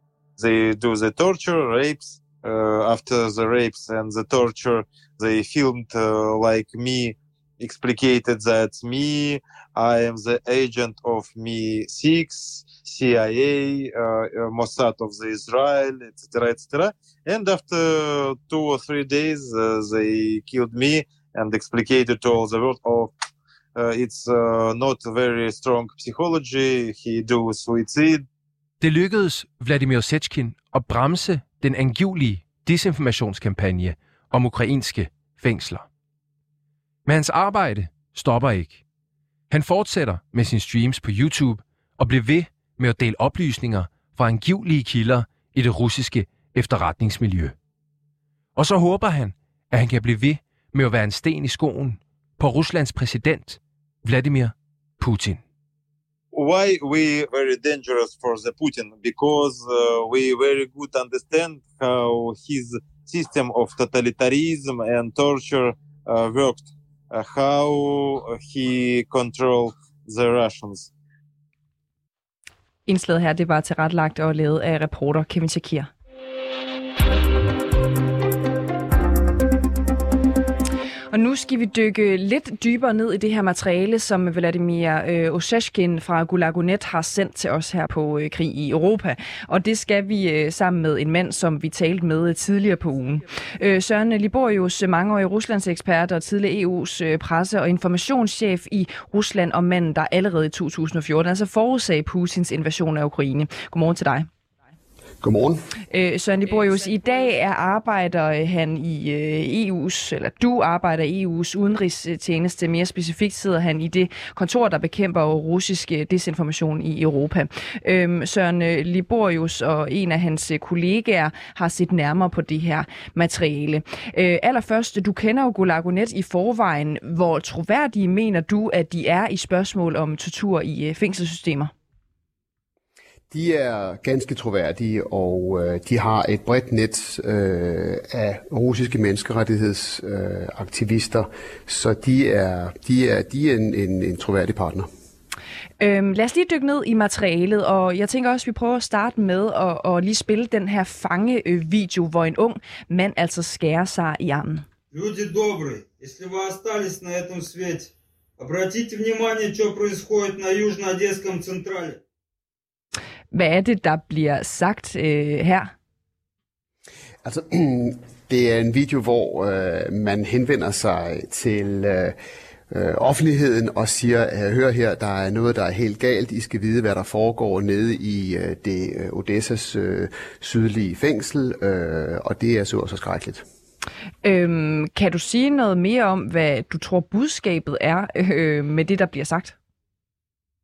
They do the torture, rapes. Uh, after the rapes and the torture, they filmed uh, like me, explicated that me, I am the agent of Me6, CIA, uh, Mossad of the Israel, etc., etc. And after two or three days, they killed me and explicated to all the world, oh, uh, it's uh, not very strong psychology. He do suicide. Det lykkedes Vladimir Sechkin at bremse den angivelige desinformationskampagne om ukrainske fængsler. Men hans arbejde stopper ikke. Han fortsætter med sine streams på YouTube og bliver ved med at dele oplysninger fra angivelige kilder i det russiske efterretningsmiljø. Og så håber han, at han kan blive ved med at være en sten i skoen på Ruslands præsident, Vladimir Putin. Why we very dangerous for the Putin? Because uh, we very good understand how his system of totalitarianism and torture uh, worked, uh, how he control the Russians. Indslaget her, det var tilrettelagt og lavet af reporter Kevin Shakir. Og nu skal vi dykke lidt dybere ned i det her materiale, som Vladimir øh, Osechkin fra Gulagonet har sendt til os her på øh, Krig i Europa. Og det skal vi øh, sammen med en mand, som vi talte med øh, tidligere på ugen. Øh, Søren Liborius, øh, mangeårig Ruslands ekspert og tidligere EU's øh, presse- og informationschef i Rusland og manden, der allerede i 2014 altså forudsagde Putins invasion af Ukraine. Godmorgen til dig. Godmorgen. Øh, Søren Liborius, i dag er arbejder øh, han i øh, EU's, eller du arbejder i EU's udenrigstjeneste. Mere specifikt sidder han i det kontor, der bekæmper russisk øh, desinformation i Europa. Øhm, øh, Søren Liborius og en af hans øh, kollegaer har set nærmere på det her materiale. Øh, allerførst, du kender jo Gulagonet i forvejen. Hvor troværdige mener du, at de er i spørgsmål om tortur i øh, fængselssystemer? De er ganske troværdige, og øh, de har et bredt net øh, af russiske menneskerettighedsaktivister, øh, så de er, de er, de er en, en, en troværdig partner. Øhm, lad os lige dykke ned i materialet, og jeg tænker også, at vi prøver at starte med at, at lige spille den her fangevideo, hvor en ung mand altså skærer sig i armen. Люди добрые, если вы остались на этом свете, обратите внимание, что происходит на Южно-Одесском Централе. Hvad er det, der bliver sagt øh, her? Altså, det er en video, hvor øh, man henvender sig til øh, øh, offentligheden og siger, hør her, der er noget, der er helt galt. I skal vide, hvad der foregår nede i øh, det øh, Odessas øh, sydlige fængsel, øh, og det er så også skrækkeligt. Øhm, kan du sige noget mere om, hvad du tror budskabet er øh, med det, der bliver sagt?